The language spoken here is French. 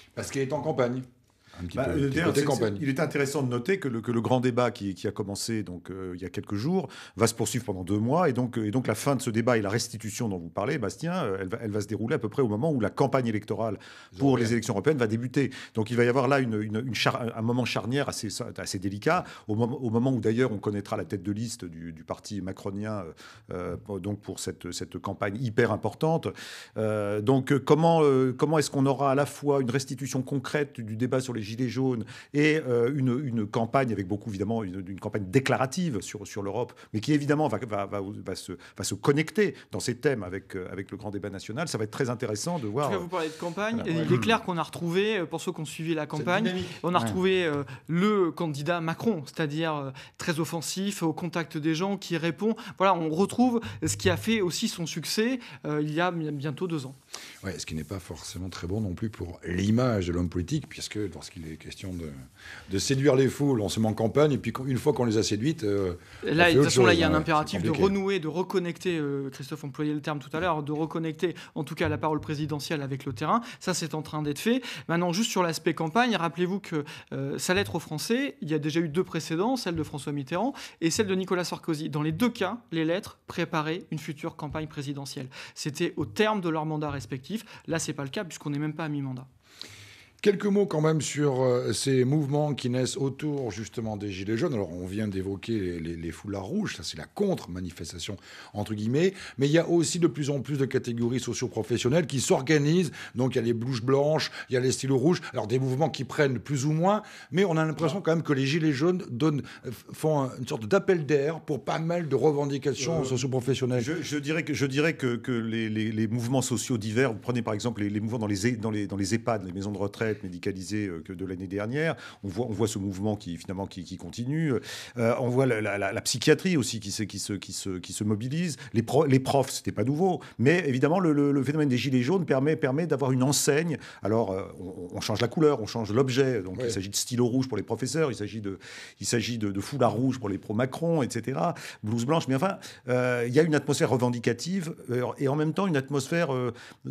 Parce qu'il est en campagne. Bah, il est intéressant de noter que le, que le grand débat qui, qui, a commencé donc, euh, il y a quelques jours va se poursuivre pendant deux mois. Et donc, et donc la fin de ce débat et la restitution dont vous parlez, Bastien, euh, elle va, elle va se dérouler à peu près au moment où la campagne électorale pour les élections européennes va débuter. Donc il va y avoir là une, une, un moment charnière assez, assez délicat, au moment, au moment où d'ailleurs on connaîtra la tête de liste du, du parti macronien euh, donc pour cette, cette campagne hyper importante. donc comment, comment est-ce qu'on aura à la fois une restitution concrète du débat sur les Gilets jaunes et euh, une, une, campagne avec beaucoup, évidemment, une, campagne déclarative sur, sur l'Europe, mais qui évidemment va, va, va, va, se, va se connecter dans ces thèmes avec, euh, avec le grand débat national. Ça va être très intéressant de voir. Je vais vous parler de campagne. et Il est clair qu'on a retrouvé, euh, pour ceux qui ont suivi la campagne, on a retrouvé le candidat Macron, c'est-à-dire très offensif, au contact des gens, qui répond. Voilà, on retrouve ce qui a fait aussi son succès il y a bientôt deux ans. Ouais, ce qui n'est pas forcément très bon non plus pour l'image de l'homme politique, puisque lorsqu'il il est question de, de, séduire les foules. On se met en campagne, et puis une fois qu'on les a séduites. Euh, là, de toute façon, là, il y a un impératif de renouer, de reconnecter. Euh, Christophe employait le terme tout à l'heure, de reconnecter, en tout cas, la parole présidentielle avec le terrain. Ça, c'est en train d'être fait. Maintenant, juste sur l'aspect campagne, rappelez-vous que euh, sa lettre aux Français, il y a déjà eu deux précédents, celle de François Mitterrand et celle de Nicolas Sarkozy. Dans les deux cas, les lettres préparaient une future campagne présidentielle. C'était au terme de leur mandat respectif. Là, c'est pas le cas puisqu'on n'est même pas à mi-mandat. Quelques mots quand même sur euh, ces mouvements qui naissent autour justement des Gilets jaunes. Alors on vient d'évoquer les, foulards rouges, ça c'est la contre-manifestation entre guillemets, mais il y a aussi de plus en plus de catégories socio-professionnelles qui s'organisent. Donc il y a les blouses blanches, il y a les stylos rouges, alors des mouvements qui prennent plus ou moins, mais on a l'impression quand même que les Gilets jaunes donnent, font une sorte d'appel d'air pour pas mal de revendications euh, socio-professionnelles. Je, dirais que, je dirais que, que les, mouvements sociaux divers, vous prenez par exemple les, mouvements dans les, dans, les, dans les EHPAD, les maisons de retraite, médicalisée euh, que de l'année dernière. On voit, on voit ce mouvement qui finalement qui, continue. Euh, on voit la, psychiatrie aussi qui se, qui se, qui se, qui se mobilise. Les, les profs, c'était pas nouveau, mais évidemment le, phénomène des gilets jaunes permet, permet d'avoir une enseigne. Alors euh, on, change la couleur, on change l'objet. Donc il s'agit de stylo rouge pour les professeurs, il s'agit de, il s'agit de, de foulard rouge pour les pro-Macron, etc. Blouse blanche. Mais enfin, il y a une atmosphère revendicative et en même temps une atmosphère